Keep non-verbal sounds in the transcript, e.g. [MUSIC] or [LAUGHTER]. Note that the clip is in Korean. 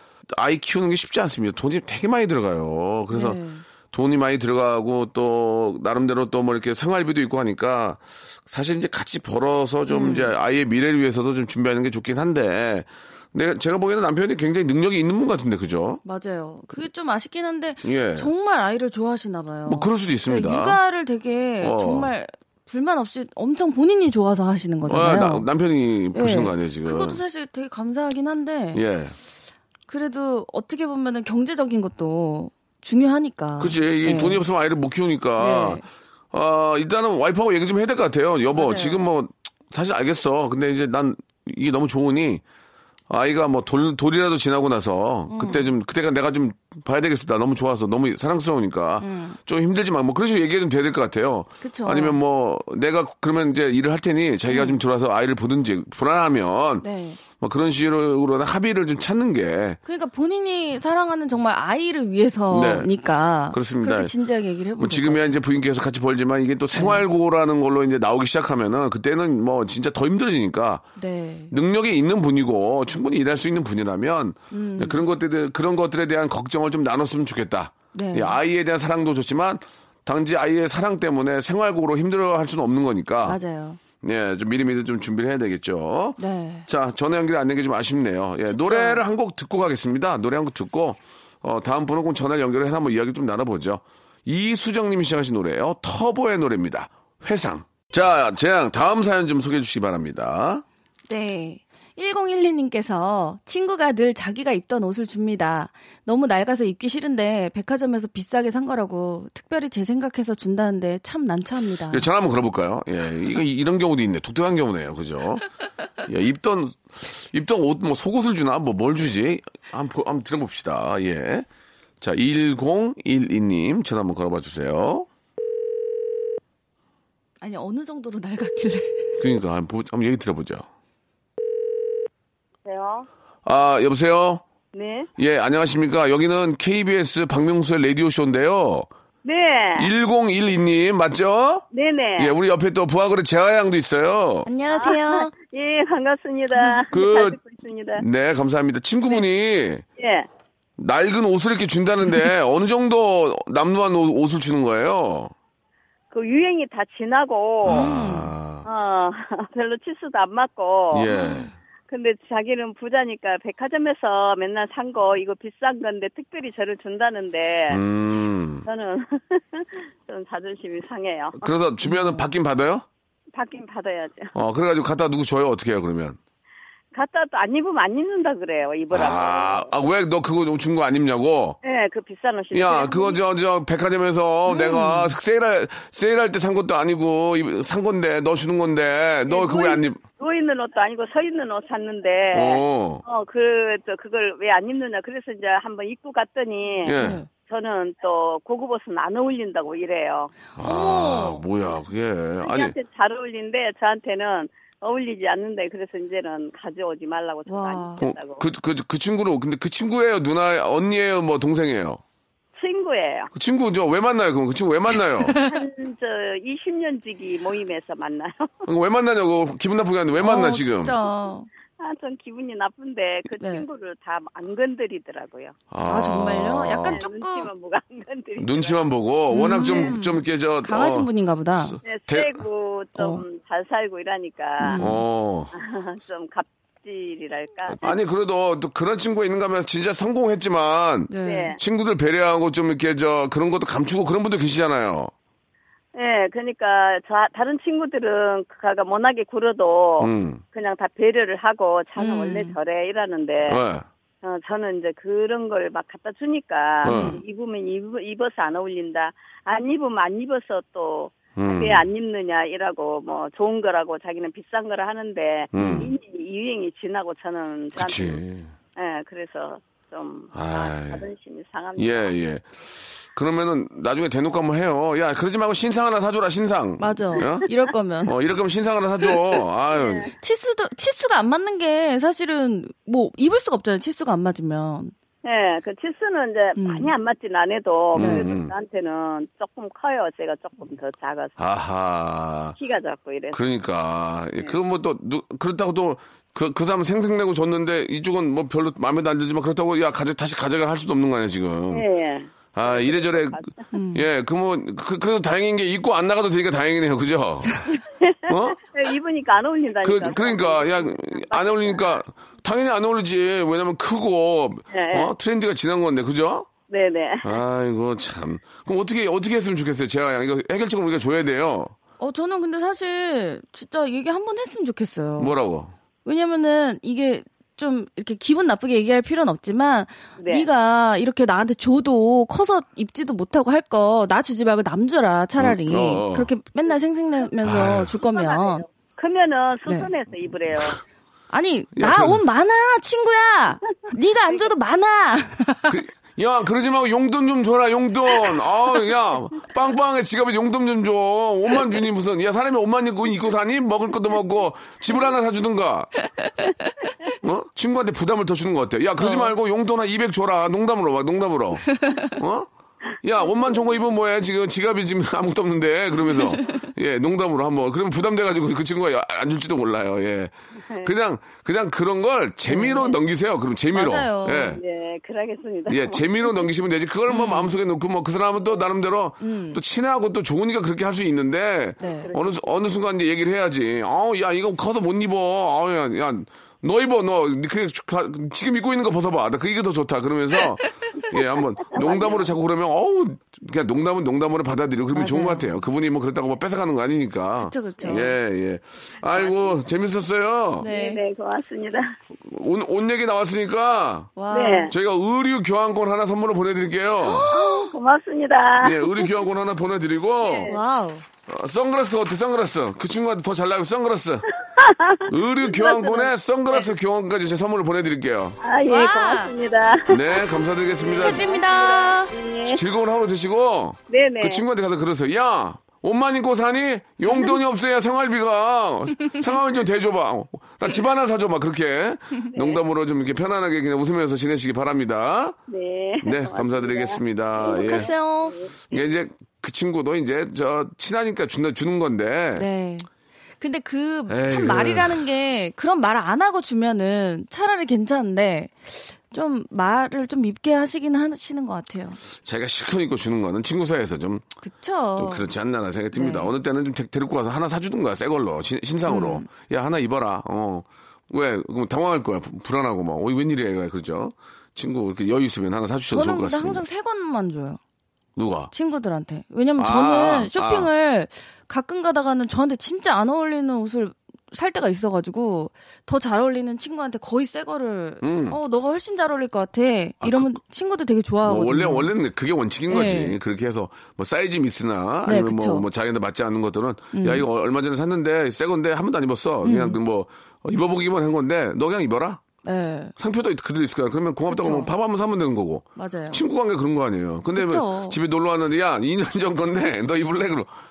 아이 키우는 게 쉽지 않습니다. 돈이 되게 많이 들어가요. 그래서 네. 돈이 많이 들어가고 또, 나름대로 또 뭐 이렇게 생활비도 있고 하니까, 사실 이제 같이 벌어서 좀 음. 이제 아이의 미래를 위해서도 좀 준비하는 게 좋긴 한데, 내가, 제가 보기에는 남편이 굉장히 능력이 있는 분 같은데, 그죠? 맞아요. 그게 좀 아쉽긴 한데 예. 정말 아이를 좋아하시나 봐요. 뭐 그럴 수도 있습니다. 네, 육아를 되게 어. 정말 불만 없이 엄청 본인이 좋아서 하시는 아, 거잖아요. 나- 남편이 보시는 예. 거 아니에요, 지금? 그것도 사실 되게 감사하긴 한데 예. 그래도 어떻게 보면은 경제적인 것도 중요하니까. 그치. 이 예. 돈이 없으면 아이를 못 키우니까. 네. 아, 일단은 와이프하고 얘기 좀 해야 될 것 같아요. 여보, 맞아요. 지금 뭐, 사실 알겠어. 근데 이제 난 이게 너무 좋으니, 아이가 뭐 돌, 돌이라도 지나고 나서, 음. 그때 좀, 그때가 내가 좀 봐야 되겠어. 나 너무 좋아서, 너무 사랑스러우니까. 좀 힘들지만, 뭐 그런 식으로 얘기 좀 돼야 될 것 같아요. 음. 그쵸. 아니면 뭐, 내가 그러면 이제 일을 할 테니, 자기가 좀 들어와서 아이를 보든지, 불안하면, 네. 뭐 그런 식으로 합의를 좀 찾는 게 그러니까 본인이 사랑하는 정말 아이를 위해서니까 네. 그렇습니다. 그렇게 진지하게 얘기를 해보고 뭐 지금이야 이제 부인께서 같이 벌지만 이게 또 생활고라는 걸로 이제 나오기 시작하면은 그때는 뭐 진짜 더 힘들어지니까 네. 능력이 있는 분이고 충분히 일할 수 있는 분이라면 음. 그런 것들 그런 것들에 대한 걱정을 좀 나눴으면 좋겠다. 네. 이 아이에 대한 사랑도 좋지만 당지 아이의 사랑 때문에 생활고로 힘들어할 수는 없는 거니까. 맞아요. 예, 좀 미리미리 좀 준비를 해야 되겠죠. 네. 자, 전화 연결이 안 된 게 좀 아쉽네요. 예, 노래를 한 곡 듣고 가겠습니다. 노래 한 곡 듣고, 어, 다음 번호 꼭 전화를 연결해서 한번 이야기 좀 나눠보죠. 이수정님이 시작하신 노래예요 터보의 노래입니다. 회상. 자, 재양, 다음 사연 좀 소개해 주시기 바랍니다. 네. 1012님께서 친구가 늘 자기가 입던 옷을 줍니다. 너무 낡아서 입기 싫은데 백화점에서 비싸게 산 거라고 특별히 제 생각해서 준다는데 참 난처합니다. 예, 전화 한번 걸어볼까요? 예, 이거 [LAUGHS] 이런 경우도 있네. 독특한 경우네요. 그죠? 예, 입던, 입던 옷, 뭐 속옷을 주나? 뭐 뭘 주지? 한번, 보- 한번 들어봅시다. 예. 자, 1012님 전화 한번 걸어봐 주세요. 아니 어느 정도로 낡았길래. 그러니까 한번 얘기 들어보죠. 여보세요? 아, 여보세요? 네. 예, 안녕하십니까. 여기는 KBS 박명수의 라디오쇼인데요. 네. 1012님, 맞죠? 네네. 예, 우리 옆에 또 부하거래 재하양도 있어요. 안녕하세요. 예, 반갑습니다. 그-. 네, 감사합니다. 친구분이 예. 낡은 옷을 이렇게 준다는데 [LAUGHS] 어느 정도 남루한 옷- 옷을 주는 거예요? 그 유행이 다 지나고, 아, 어, [LAUGHS] 별로 치수도 안 맞고. 예. 근데 자기는 부자니까 백화점에서 맨날 산 거, 이거 비싼 건데 특별히 저를 준다는데, 음. 저는 [LAUGHS] 좀 자존심이 상해요. 그래서 주면은 받긴 받아요? 받긴 받아야죠. 어, 그래가지고 갖다 누구 줘요? 어떻게 해요, 그러면? 갖다 또 안 입으면 안 입는다 그래요, 입으라고. 아, 아, 왜 너 그거 준 거 안 입냐고? 네, 그 비싼 옷이. 야, 그거 저, 저, 백화점에서 내가 세일할, 세일할 때 산 것도 아니고, 이- 산 건데, 너 주는 건데, 너 그거 왜 안 입, 누워 있는 옷도 아니고 서 있는 옷 샀는데, 어. 어, 그, 저, 그걸 왜 안 입느냐. 그래서 이제 한번 입고 갔더니, 예. 저는 또 고급 옷은 안 어울린다고 이래요. 아, 뭐야, 그게. 아니, 자기한테 잘 어울리는데 저한테는 어울리지 않는데 그래서 이제는 가져오지 말라고 저도 와. 안 어, 입겠다고. 그, 그, 그 친구로, 근데 그 친구예요? 누나, 언니예요? 뭐, 동생이에요? 친구예요. 그 친구, 저, 왜 만나요? 그럼 그 친구 왜 만나요? [LAUGHS] 한, 저, 20년 지기 모임에서 만나요. 왜 만나냐고, 기분 나쁘게 하는데 왜 만나, 어, 지금? 진짜. 아, 전 기분이 나쁜데 그 네. 친구를 다 안 건드리더라고요. 아, 정말요? 약간 네, 조금 눈치만 보고 안 건드리. 눈치만 보고, 워낙 좀, 좀 이렇게 저. 음. 강하신 어, 분인가 보다. 네, 대- 세고 좀잘 살고 이러니까 어. [LAUGHS] 좀 갑질이랄까. 아니, 그래도 또 그런 친구가 있는가 하면 진짜 성공했지만, 네. 네. 친구들 배려하고 좀 이렇게 저, 그런 것도 감추고 그런 분들 계시잖아요. 네, 그러니까 저 다른 친구들은 그가 모나게 굴어도 음. 그냥 다 배려를 하고 자는 음. 원래 저래 이러는데 네. 어, 저는 이제 그런 걸 막 갖다 주니까 음. 입으면 입, 입어서 안 어울린다. 안 입으면 안 입어서 또 음. 왜안 입느냐 이라고 뭐 좋은 거라고 자기는 비싼 거라 하는데 음. 이미 유행이 지나고 저는 저한테 그치. 예, 그래서 좀. 아, 자존심이 상합니다. 예, 예. 그러면은 나중에 대놓고 한번 해요. 야, 그러지 말고 신상 하나 사줘라, 신상. 맞아. 어? 이럴 거면. 어, 이럴 거면 신상 하나 사줘. 아유. 치수도, 치수가 안 맞는 게 사실은 뭐 입을 수가 없잖아요. 치수가 안 맞으면. 예, 그 치수는 이제 음. 많이 안 맞진 않아도 음, 그래도 음. 저한테는 조금 커요. 제가 조금 더 작아서 아하. 키가 작고 이래서. 그러니까. 네. 예, 그건 뭐 또, 누- 그렇다고 또, 그, 그 사람 생색내고 줬는데 이쪽은 뭐 별로 마음에 안 들지만 그렇다고 야, 가져, 다시 가져가 할 수도 없는 거 아니야, 지금. 예, 예. 아, 이래저래. 예, 그 뭐, 그, 그래도 다행인 게 입고 안 나가도 되니까 다행이네요. 그죠? [LAUGHS] 어? 예, 입으니까 안 어울린다니까. 그, 그러니까, 야, 안 어울리니까, 당연히 안 어울리지. 왜냐면 크고, 네. 어? 트렌드가 지난 건데, 그죠? 네네. 아이고, 참. 그럼 어떻게, 어떻게 했으면 좋겠어요, 제가 양. 이거 해결책을 우리가 줘야 돼요. 어, 저는 근데 사실 진짜 얘기 한 번 했으면 좋겠어요. 뭐라고? 왜냐면은 이게 좀 이렇게 기분 나쁘게 얘기할 필요는 없지만 네. 네. 가 이렇게 나한테 줘도 커서 입지도 못하고 할 거 나 주지 말고 남 줘라 차라리 음, 어, 어. 그렇게 맨날 생색내면서 줄 거면 크면은 네. 수선해서 입으래요. 아니 야, 나 그- 옷 많아 친구야 네가 안 줘도 많아 그, [LAUGHS] 야, 그러지 말고 용돈 좀 줘라, 용돈. 아, 야, [LAUGHS] 빵빵하게 지갑에 용돈 좀 줘. 옷만 주니 무슨. 야, 사람이 옷만 입고, 입고 사니? 먹을 것도 먹고, 집을 하나 사주든가. 어? 친구한테 부담을 더 주는 것 같아. 야, 그러지 말고 용돈 한 200 줘라. 농담으로 와, 농담으로. 어? 야, 옷만 좋은 거 입으면 뭐야? 지금 지갑이 지금 [LAUGHS] 아무것도 없는데. 그러면서. 예, 농담으로 한번. 그러면 부담돼가지고 그 친구가 안 줄지도 몰라요. 예. 그냥, 그냥 그런 걸 재미로 넘기세요. 그럼 재미로. 맞아요. 예. 네, 그러겠습니다. 예, 재미로 넘기시면 되지. 그걸 음. 뭐 마음속에 넣고 뭐 그 사람은 또 나름대로 또 친하고 또 좋으니까 그렇게 할 수 있는데 네. 어느 수- 어느 순간 이제 얘기를 해야지. 아우 야 이거 커서 못 입어. 아우 야, 야, 너 입어 너 그냥 가- 지금 입고 있는 거 벗어봐. 나 그게 더 좋다. 그러면서 [LAUGHS] 예 한번 농담으로 자꾸 그러면 어우 그냥 농담은 농담으로 받아들이고 그러면 좋은 것 맞아요. 같아요. 그분이 뭐 그렇다고 뭐 뺏어가는 거 아니니까. 그쵸, 그쵸. 예 예. 아이고 재밌었어요. 네, 네. 네, 고맙습니다. 옷, 옷 얘기 나왔으니까 와. 네, 저희가 의류 교환권 하나 선물로 보내드릴게요. [GASPS] 고맙습니다. 예, 의류 교환권 하나 보내드리고 와우. 어, 선글라스 어때? 선글라스 그 친구한테 더 잘 나가고 선글라스 [LAUGHS] 의류 교환권에 선글라스 교환까지 제 선물로 보내드릴게요. 아, 예, 와. 고맙습니다. 네, 감사드리겠습니다. 축하드립니다. 즐거운 하루 되시고 네네. 그 친구한테 가서 그러세요. 야, 옷만 입고 사니? 용돈이 없어야 생활비가 상황을 좀 대줘봐. 나 집 하나 사줘봐. 그렇게 농담으로 좀 이렇게 편안하게 그냥 웃으면서 지내시기 바랍니다. 네. 네. 감사드리겠습니다. 예. 행복하세요. 이게 이제 그 친구도 이제 저 친하니까 주는 주는 건데 네. 근데 그 에이, 참 말이라는 게 그런 말 안 하고 주면은 차라리 괜찮은데 좀 말을 좀 밉게 하시긴 하시는 것 같아요. 자기가 실컷 입고 주는 거는 친구 사이에서 좀, 그쵸? 좀 그렇지 않나 생각이 듭니다. 네. 어느 때는 좀 데, 데리고 가서 하나 사주는 거야, 새 걸로. 신, 신상으로. 음. 야, 하나 입어라. 어. 왜? 그럼 당황할 거야. 부- 불안하고 막. 어, 웬일이야. 그러죠? 친구 이렇게 여유 있으면 하나 사주셔도 좋을 것 같습니다. 항상 새 것만 줘요. 누가? 친구들한테. 왜냐면 아, 저는 쇼핑을 가끔 가다가는 저한테 진짜 안 어울리는 옷을 살 때가 있어가지고 더 잘 어울리는 친구한테 거의 새 거를 음. 어 너가 훨씬 잘 어울릴 것 같아 이러면 친구들 되게 좋아하거든요. 뭐 원래 원래는 그게 원칙인 거지. 네. 그렇게 해서 뭐 사이즈 미스나 네, 아니면 뭐, 그쵸. 음. 뭐 자기한테 맞지 않는 것들은 야 이거 얼마 전에 샀는데 새 건데 한 번도 안 입었어. 그냥 뭐 어, 입어보기만 한 건데 너 그냥 입어라. 네 상표도 그대로 있을 거야. 그러면 고맙다고 그쵸. 하면 밥 한번 사면 되는 거고. 맞아요. 친구 관계 그런 거 아니에요. 근데 뭐. 집에 놀러 왔는데 야 2년 전 건데 [LAUGHS] 너 입을래? 그럼